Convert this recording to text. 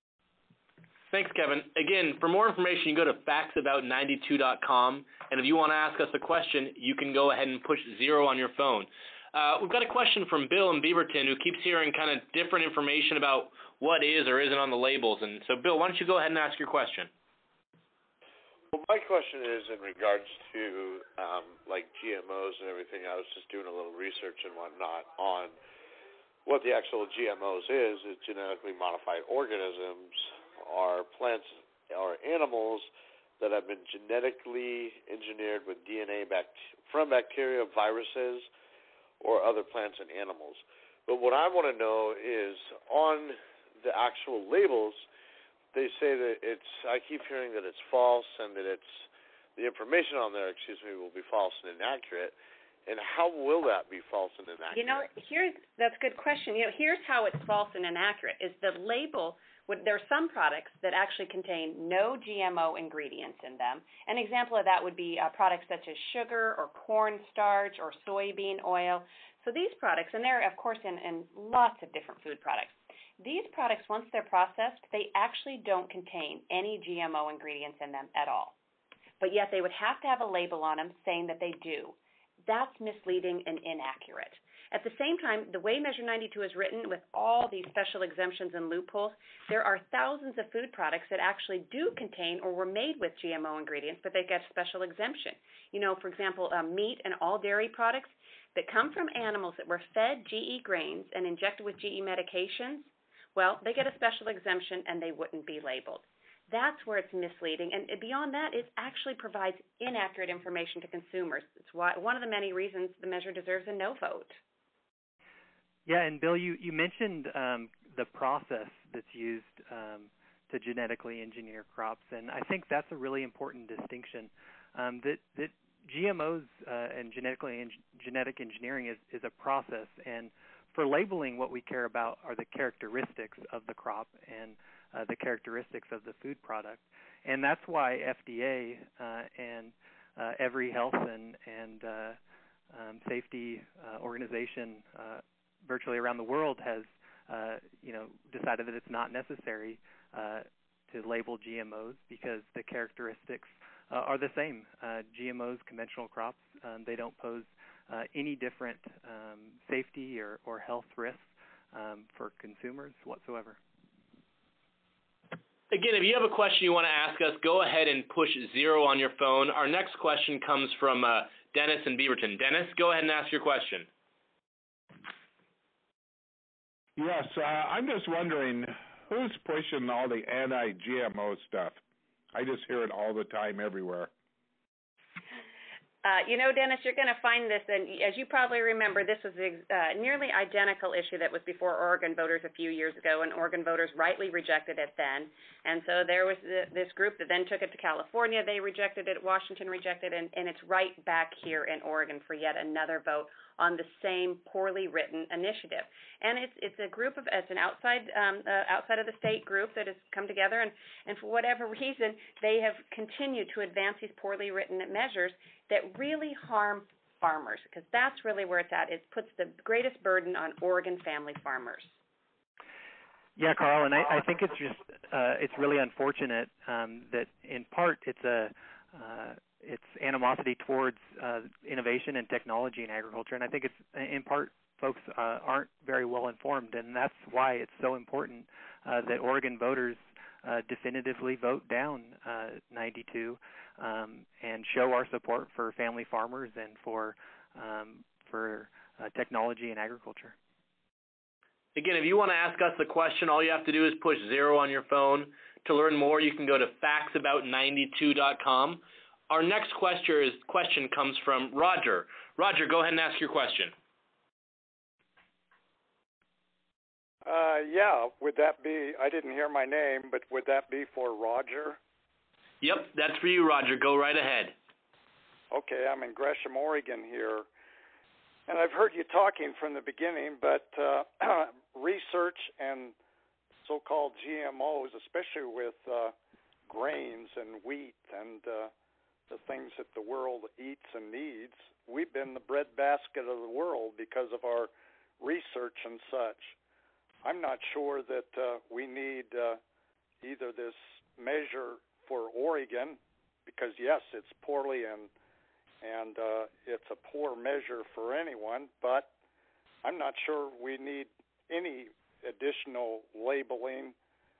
Thanks, Kevin. Again, for more information, you go to factsabout92.com, and if you want to ask us a question, you can go ahead and push zero on your phone. Uh, we've got a question from Bill in Beaverton who keeps hearing kind of different information about what is or isn't on the labels. And so, Bill, why don't you go ahead and ask your question? Well, my question is in regards to um, like GMOs and everything. I was just doing a little research and whatnot on what the actual GMOs is. Is genetically modified organisms are plants or animals that have been genetically engineered with DNA bact- from bacteria, viruses, or other plants and animals. But what I want to know is on the actual labels they say that it's. I keep hearing that it's false and that it's the information on there, excuse me, will be false and inaccurate. And how will that be false and inaccurate? You know, here's that's a good question. You know, here's how it's false and inaccurate: is the label. There are some products that actually contain no GMO ingredients in them. An example of that would be uh, products such as sugar or cornstarch or soybean oil. So these products, and they're of course in, in lots of different food products. These products, once they're processed, they actually don't contain any GMO ingredients in them at all. But yet they would have to have a label on them saying that they do. That's misleading and inaccurate. At the same time, the way Measure 92 is written, with all these special exemptions and loopholes, there are thousands of food products that actually do contain or were made with GMO ingredients, but they get a special exemption. You know, for example, uh, meat and all dairy products that come from animals that were fed GE grains and injected with GE medications, well, they get a special exemption and they wouldn't be labeled. That's where it's misleading. And beyond that, it actually provides inaccurate information to consumers. It's why, one of the many reasons the measure deserves a no vote. Yeah, and Bill, you, you mentioned um, the process that's used um, to genetically engineer crops, and I think that's a really important distinction. Um, that that GMOs uh, and genetically en- genetic engineering is, is a process, and for labeling, what we care about are the characteristics of the crop and uh, the characteristics of the food product, and that's why FDA uh, and uh, every health and and uh, um, safety uh, organization virtually around the world has you know decided that it's not necessary to label GMOs because the characteristics are the same. GMOs, conventional crops, um, they don't pose uh, any different um, safety or, or health risks um, for consumers whatsoever. Again, if you have a question you want to ask us, go ahead and push zero on your phone. Our next question comes from uh, Dennis in Beaverton. Dennis, go ahead and ask your question. Yes, uh, I'm just wondering who's pushing all the anti-GMO stuff. I just hear it all the time everywhere. Uh, you know, Dennis, you're going to find this, and as you probably remember, this was a uh, nearly identical issue that was before Oregon voters a few years ago, and Oregon voters rightly rejected it then. And so there was the, this group that then took it to California. They rejected it. Washington rejected it, and, and it's right back here in Oregon for yet another vote on the same poorly written initiative. And it's it's a group of it's an outside um, uh, outside of the state group that has come together, and and for whatever reason they have continued to advance these poorly written measures that really harm farmers because that's really where it's at. It puts the greatest burden on Oregon family farmers. Yeah, Carl, and I, I think it's just uh, it's really unfortunate um, that in part it's a uh, it's animosity towards uh, innovation and technology in agriculture, and I think it's in part folks uh, aren't very well informed, and that's why it's so important uh, that Oregon voters uh, definitively vote down uh, 92 um, and show our support for family farmers and for um, for uh, technology in agriculture. Again, if you want to ask us a question, all you have to do is push zero on your phone. To learn more, you can go to factsabout92.com. Our next question, is, question comes from Roger. Roger, go ahead and ask your question. Uh, yeah, would that be? I didn't hear my name, but would that be for Roger? Yep, that's for you, Roger. Go right ahead. Okay, I'm in Gresham, Oregon here, and I've heard you talking from the beginning, but uh, research and so-called GMOs, especially with uh, grains and wheat and uh, the things that the world eats and needs. We've been the breadbasket of the world because of our research and such. I'm not sure that uh, we need uh, either this measure for Oregon, because yes, it's poorly and and uh, it's a poor measure for anyone, but I'm not sure we need any additional labeling,